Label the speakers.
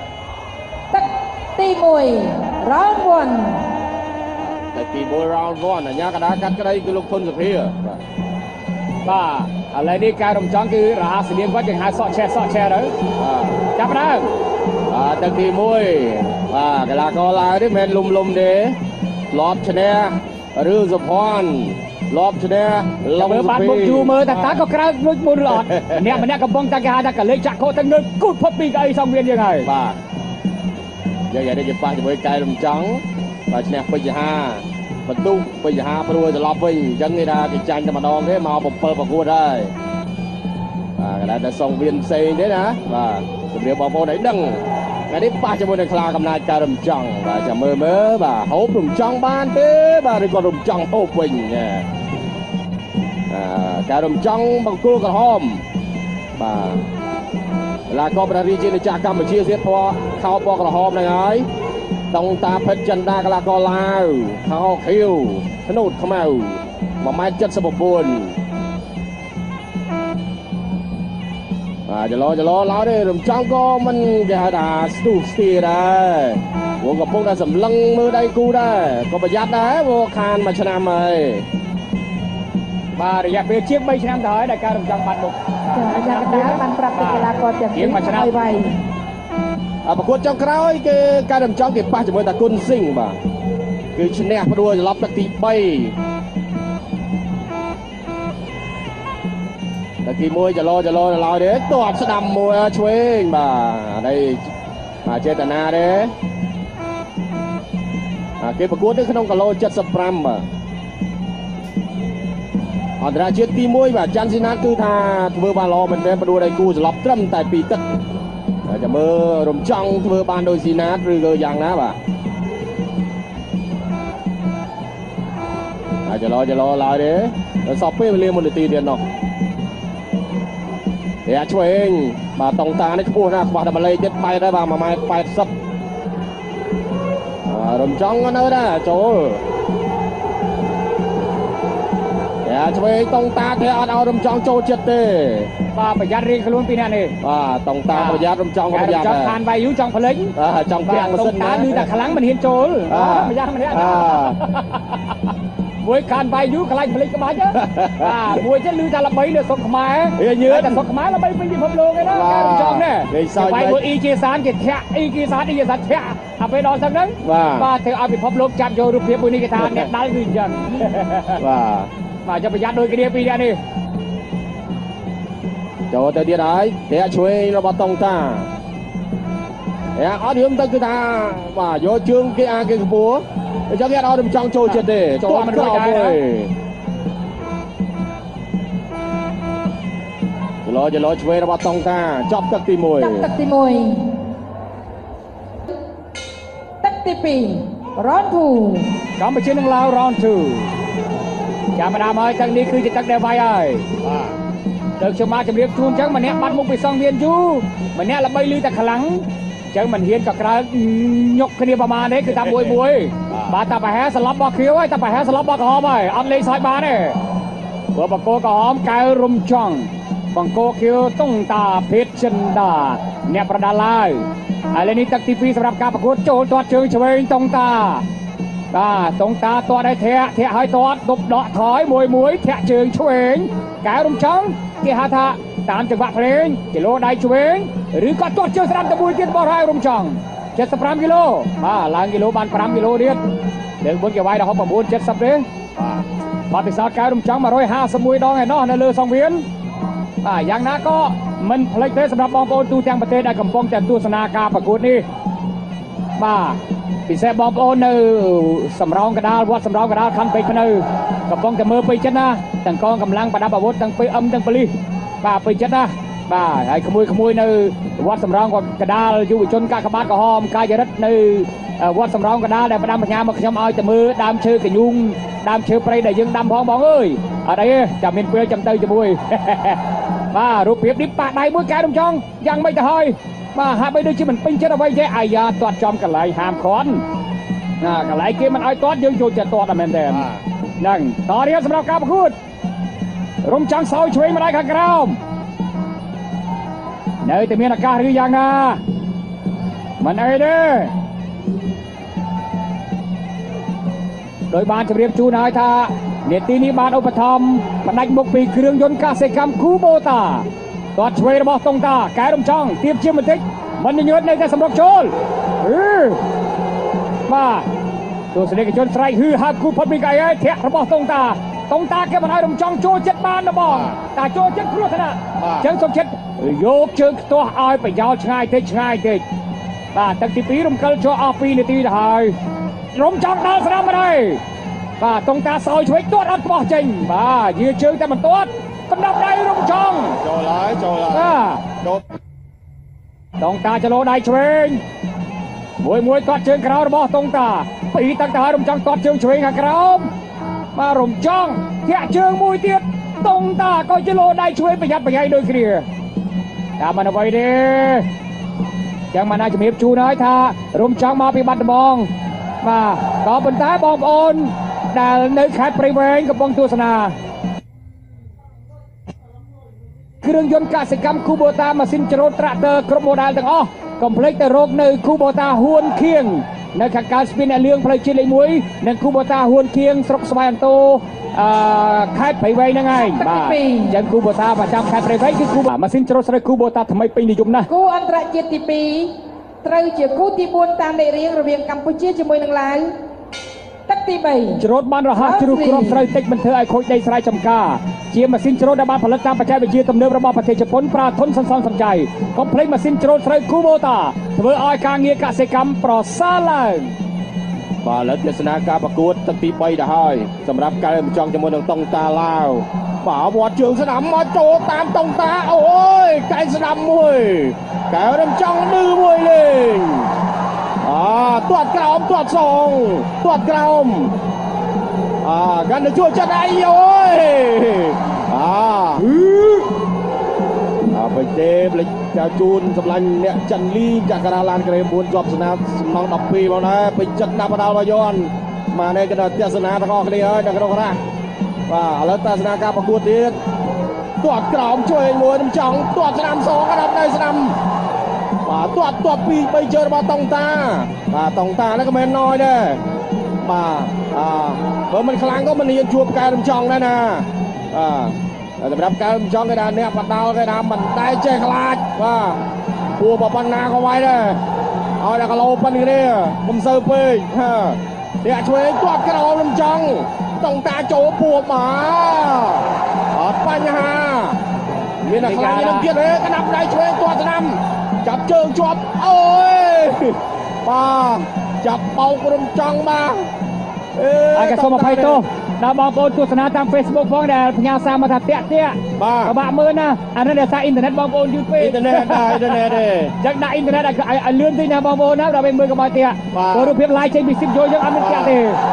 Speaker 1: 1 round 1
Speaker 2: តែទី1 round 1អញ្ញាកដាកាត់ក្តីគឺលោកធុនសុភាបាទ
Speaker 3: បាទឥឡូវនេះការរំចង់គឺរហ័សស្លៀងគាត់យើងហៅសក់ឆេះសក់ឆេះទៅ
Speaker 2: បាទ
Speaker 3: ចាប់ដើម
Speaker 2: បាទទឹកទី1បាទកីឡាករឡើងនេះមិនមែនលុំលុំទេលបឈ្នះឬសុភ័ណ្ឌលបឈ្នះឡុង
Speaker 3: មើល
Speaker 2: សុ
Speaker 3: បាន
Speaker 2: ភី
Speaker 3: មុខយូរមើលតែតើក៏ក្រៅមួយមួយឬអត់ម្នាក់ម្នាក់កំពុងតែគេហៅថាកលេចចាក់ខោទៅងើគូតផុតពីកៅអីសងវៀនយើងហើយ
Speaker 2: បាទ យើងឯនេះគេប៉ះជាមួយកែរំចង់បាទឈ្នះពេជ្រហាបន្ទុកពេជ្រហាព្រួយត្រឡប់វិញអញ្ចឹងគេថាគេចាញ់តែម្ដងទេមក7ប្រកួតហើយបាទកន្លែងតែសងវៀនផ្សេងទេណាបាទជម្រាបបងប្អូនឲ្យដឹងថ្ងៃនេះប៉ះជាមួយនឹងខ្លាកំណាចកែរំចង់បាទចាំមើលមើលបាទហូបរំចង់បានទេបាទឬក៏រំចង់ហូបវិញណាអឺកែរំចង់បង្គោលក្រហមបាទកី ឡាករព្រះរាជាណាចក្រកម្ពុជាសៀតពណ៌ខោពណ៌ក្រហមហ្នឹងហើយតង់តាផិតចិនដាកីឡាករឡាវខោខៀវធ្នូតខ្មៅ1ម៉ែត្រ79បាទចលោចលោឡើយទេរំចង់ក៏មិនគេហៅថាស្ទុះស្ទាដែរព្រោះកំពុងតែសម្លឹងមើលដៃគូដែរក៏ប្រយ័ត្នដែរព្រោះខានមួយឆ្នាំហើយ
Speaker 3: បាទរយៈពេលជាង3ឆ្នាំទៅហើយដែលការរំចង់បានមុខ
Speaker 1: ចាយ៉ាងកដាបានប្រាប់ទៅកីឡាករទាំងពីរឲ្យໄວ
Speaker 2: អប្រកួតចុងក្រោយគេការរំចង់គេប៉ះជាមួយតាគុណស៊ីងបាទគឺឈ្នះផ្ដួលត្រឡប់ទឹកទី3ទឹកទី1ចលោចលោឡើយទេតបស្ដាំមួយឆ្វេងបាទ đây បាទចេតនាទេអាគេប្រកួតនៅក្នុងគីឡូ75បាទ អន្តរជាតិទី1បាទចាន់ស៊ីណាតគឺថាធ្វើបានល្អមែនទែនផ្ដួលដៃគូសន្លប់ត្រឹមតែ2ទឹកតែចាំមើលរំចង់ធ្វើបានដោយស៊ីណាតឬក៏យ៉ាងណាបាទអាចចលោចលោឡើយទេដល់សពពេលវេលាមុននាទីទៀតនោះតែឆ្វេងបាទតង់តានេះខ្ពស់ណាស់ខ្វះតែបលេទៀតបែរដែរបាទ1ម៉ែត្រ80អារំចង់ក៏នៅដែរចូល តែឆ្វេងតង់តាទេអត់ឲ្យរំចង់ចូលចិត្តទេ
Speaker 3: បាទប្រយ័ត្នរៀងខ្លួនពីអ្នកនេះ
Speaker 2: បាទតង់តាប្រយ័ត្នរំចង់ក៏ប្រយ័ត្ន
Speaker 3: ចង់
Speaker 2: ដែរ
Speaker 3: ខានវាយូចង់ផ្លេច
Speaker 2: បាទចង់
Speaker 3: បា
Speaker 2: ពាំ
Speaker 3: ទ
Speaker 2: ងម៉ា
Speaker 3: តុ
Speaker 2: ស៊ី
Speaker 3: ង
Speaker 2: ន
Speaker 3: តា
Speaker 2: ណា
Speaker 3: ឮតែខ្លាំងមិនហ៊ានចូល
Speaker 2: អា
Speaker 3: ម្យ៉ាងម្នាក់
Speaker 2: អា
Speaker 3: មួយខានវាយយូខ្លាចផ្លេចក្បាច់ហ៎បាទមួយទៀតឮថាល្បីនៅស្រុកខ្មែរ
Speaker 2: វាញឿន
Speaker 3: តែស្រុកខ្មែរល្បីពេញពិភពលោកឯណាការរំចង់នេះ
Speaker 2: លេខសើច
Speaker 3: វាយ
Speaker 2: វិញ
Speaker 3: មួយអ៊ីជាសានគេធាក់អ៊ីជាសានអ៊ីជាសានធាក់អាពេលដល់ហ្នឹង
Speaker 2: បាទ
Speaker 3: បាទធ្វើឲ្យពិភពលោកចាប់យករូបភាពមួយនេះគេថាអ្នកដាល់គឺអញ្ចឹង
Speaker 2: បាទ
Speaker 3: បាទចាំប្រយ័ត្នដូចគ្នាពីរនាក់នេះ
Speaker 2: ចូលទៅទៀតហើយតែឆ្វេងរបស់តុងតាតែអត់រឿងទៅគឺថាបាទយកជើងគេអាគេកម្ពស់អញ្ចឹងគេអត់ឲ្យរំចង់ចូលចិត្តទេចូលមិនរួចដែរចលោចលោឆ្វេងរបស់តុងតាចប់ទឹកទី
Speaker 1: ចាប់ទឹកទី1ទឹកទី2 round 2
Speaker 3: កម្ពុជានឹងឡាវ round 2 ចាំម្ដងហើយទឹកនេះគឺជាទឹកដែលវាយហើយបាទទៅខ្ញុំមកជម្រាបជូនអញ្ចឹងម្នាក់បាត់មុខពីសងវៀនយូរម្នាក់ល្បីលឺតែខ្លាំងអញ្ចឹងមិនហ៊ានក៏ក្រើកញុកគ្នាប្រមាណទេគឺថាមួយមួយបាទតែប្រហែលស្លាប់របស់ខៀវហើយតែប្រហែលស្លាប់របស់ក្រហមហើយអត់លេងសើចបានទេព្រោះបង្គោលក្រហមកៅរំចង់បង្គោលខៀវតុងតាភេទចិនដាអ្នកប្រដាល់ឡើយឥឡូវនេះទឹកទី2សម្រាប់ការប្រកួតចូលទាត់ជើងឆ្វេងតុងតា បាទតុងតាទាត់ឲ្យធាក់ធាក់ឲ្យទាត់ទប់ដកថយមួយមួយធាក់ជើងឆ្វេងកែរំចង់គេហៅថាតាមចង្វាក់ភ្លេងគីឡូដៃឆ្វេងឬក៏ទាត់ជើងស្ដាំទៅមួយទៀតបោះហើយរំចង់75គីឡូបាទឡើងគីឡូបាន5គីឡូទៀតលើកមុនគេវាយដល់69 70ទេបាទបាត់ពិសោធន៍កែរំចង់151ដងឯណោះនៅលើសង្វៀនបាទយ៉ាងណាក៏មិនភ្លេចទេសម្រាប់បងប្អូនទូទាំងប្រទេសដែលកំពុងតែទស្សនាការប្រកួតនេះ បាទពិសេសបងប្អូននៅសំរោងកដាលវត្តសំរោងកដាលខណ្ឌពេជ្រភ្នៅកំពុងតែមើលពេជ្រចិត្តណាទាំងកងកម្លាំងប្រដាប់អាវុធទាំង PM ទាំងប៉ូលីសបាទពេជ្រចិត្តណាបាទហើយក្មួយក្មួយនៅវត្តសំរោងកដាលយុវជនកាកបាទក្រហមកាយរិទ្ធនៅវត្តសំរោងកដាលដែលផ្ដាំបញ្ញាមកខ្ញុំឲ្យទៅមើលដើមឈើកញ្ញូងដើមឈើព្រៃដែលយើងដាំផងបងអើយអត់អីទេចាំមានពេលចាំទៅជាមួយបាទរូបភាពនេះប៉ះដៃមួយកែរំចង់យ៉ាងម៉េចទៅហើយ បាទហាក់បីដូចជាមិនពេញចិត្តអ្វីទេអាយ៉ាទាត់ចំកន្លែងហាមឃាត់ណាកន្លែងគេមិនឲ្យទាត់យើងចូលចិត្តទាត់តែមែនទេហ្នឹងតរៀនសម្រាប់ការប្រកួតរំចាំងសោយឆ្វេងម្ដាយខាងក្រោមនៅតែមានឱកាសឬយ៉ាងណាមិនអីទេដោយបានជម្រាបជូនហើយថានេតិនេះបានឧបត្ថម្ភផ្ដាច់មុខពីគ្រឿងយន្តកសិកម្មគូបូតា គាត់ឆ្វេងរបស់តុងតាកែរំចង់ទៀបជាបន្តិចមិនញញើតនៅតែសម្រុកចូលអឺបាទទស្សនិកជនស្រែកហឺហាគូផុតពីកៅអីធាក់របស់តុងតាតុងតាគេមិនឲ្យរំចង់ចូលចិត្តបានណាបងតាចូលចិត្តគ្រោះថ្នាក់អញ្ចឹងសុំចិត្តយកជើងខ្ទាស់ឲ្យប្រយោលឆ្ងាយតិចឆ្ងាយតិចបាទទឹកទី2រំកិលចូលអស់2នាទីទៅហើយរំចង់ដល់ស្នាមមកហើយបាទតុងតាសោយឆ្វេងទាត់អត់បោះចេញបាទយាជើងតែមិនទាត់ សម្រាប់ដៃរំចង់
Speaker 2: ចូលហើយចូលហើយ
Speaker 3: បាទ
Speaker 2: ចូល
Speaker 3: តុងតាចលោដៃឆ្វេងមួយមួយទាត់ជើងក្រោមរបស់តុងតាពីរទឹកទៅហើយរំចង់ទាត់ជើងឆ្វេងខាងក្រោមបាទរំចង់ធាក់ជើងមួយទៀតតុងតាក៏ចលោដៃឆ្វេងប្រយ័ត្នប្រយែងដូចគ្នាតាមមិនអ្វីទេចាំមកណាជំរាបជូនហើយថារំចង់មកពីបាត់ដំបងបាទក៏ប៉ុន្តែបងប្អូនដែលនៅខេត្តព្រៃវែងកំពុងទស្សនា គ្រឿងយន្តកសិកម្មគូបូតាម៉ាស៊ីនច្រូតត្រាក់ទ័រគ្រប់ម៉ូដែលទាំងអស់កុំភ្លេចទៅរកនៅគូបូតាហួនខៀងនៅខាងកើតស្ពានអ្នកលឿងផ្លូវជាតិលេខ1និងគូបូតាហួនខៀងស្រុកស្វាយអន្តោអឺខេត្តព្រៃវែងហ្នឹងឯងបាទអញ្ចឹងគូបូតាប្រចាំខេត្តព្រៃវែងគឺគូម៉ាស៊ីនច្រូតស្រូវគូបូតាថ្មីពេញនិយមណាស់
Speaker 1: គូអន្តរជាតិទី2ត្រូវជាគូទី4តាមលេខរៀងរវាងកម្ពុជាជាមួយនឹងឡាវ ទឹកទី3
Speaker 3: ច្រូតបានរហ័សជ្រុះគ្រាប់ស្រូវតិចមិនធ្វើឲ្យខូចដីស្រែចម្ការជាម៉ាស៊ីនច្រូតដែលបានផលិតតាមបច្ចេកវិទ្យាទំនើបរបស់ប្រទេសជប៉ុនប្រើធនសន្សំសំចៃកុំភ្លេចម៉ាស៊ីនច្រូតស្រូវគូបូតាធ្វើឲ្យការងារកសិកម្មប្រសើរឡើង
Speaker 2: បាទឥឡូវទស្សនាការប្រកួតទឹកទី3ទៅហើយសម្រាប់កែមចង់ជាមួយនឹងតុងតាឡាវបាទវត្តជើងស្ដាំមកចូលតាមតុងតាអូយកែស្ដាំមួយកែរំចង់ឌឺមួយលេងអា ទាត់ក្រោមទាត់សងទាត់ក្រោមអាកាន់តែជួយចិត្តអីអូយអាអាបិទេផ្លេចចៅជូនសម្លាញ់អ្នកចិនលីចក្រាឡានក្រេ9ជាប់ស្នាមសំណង12មកណាពេញចិត្តដាក់បដាល់មកយន់មកនេះក៏ទស្សនាទាំងអស់គ្នាហើយនៅក្នុងរ៉ាបាទឥឡូវទស្សនាការប្រកួតទៀតទាត់ក្រោមជួយមួយនឹងចង់ទាត់ស្នាមសងក៏ដល់នៅស្នាម បាទទាត់ទាត់ពីរ3ជើងរបស់តុងតា បាទតុងតានេះក៏មិនណយដែរបាទអាបើមិនខ្លាំងក៏មិនហ៊ានជួបកែរំចង់ដែរណាបាទតែសម្រាប់កើមចង់គេថាអ្នកបដោគេថាមិនដែលចេះខ្លាចបាទពូប៉ុណ្ណាក៏វាយដែរឲ្យតែគីឡូប៉ុណ្្នេះគ្នាកុំសូវពេកហាអ្នកឆ្វេងទាត់ក្រោមនឹងចង់តង់តាចូលពួបមកអត់បញ្ហាមានតែខ្លាំងនឹងទៀតទេក្តាប់ដៃឆ្វេងទាត់ស្ដាំ ចាប់ជើងជាប់អូយបាទចាប់បោករំចង់បាទអេ
Speaker 3: ហើយក៏សូមអភ័យទោសដល់បងប្អូនទស្សនាតាម Facebook ផងដែលផ្ញើសារមកថាតាក់តាក់
Speaker 2: បាទ
Speaker 3: ពិបាកមើលណាអានេះដោយសារអ៊ីនធឺណិតបងប្អូនយឺតពេក
Speaker 2: អ៊ីនធឺណិតដែរអ៊ីនធឺណិតទេ
Speaker 3: ចឹងដាក់អ៊ីនធឺណិតឲ្យឲ្យឲ្យលឿនតិចណាបងប្អូនណាដើម្បីមើលកុំឲ្យតាក់
Speaker 2: បាទ
Speaker 3: ព្រោះរូបភាព live ចេញពីស៊ីបយយើងអត់មានតាក់ទេ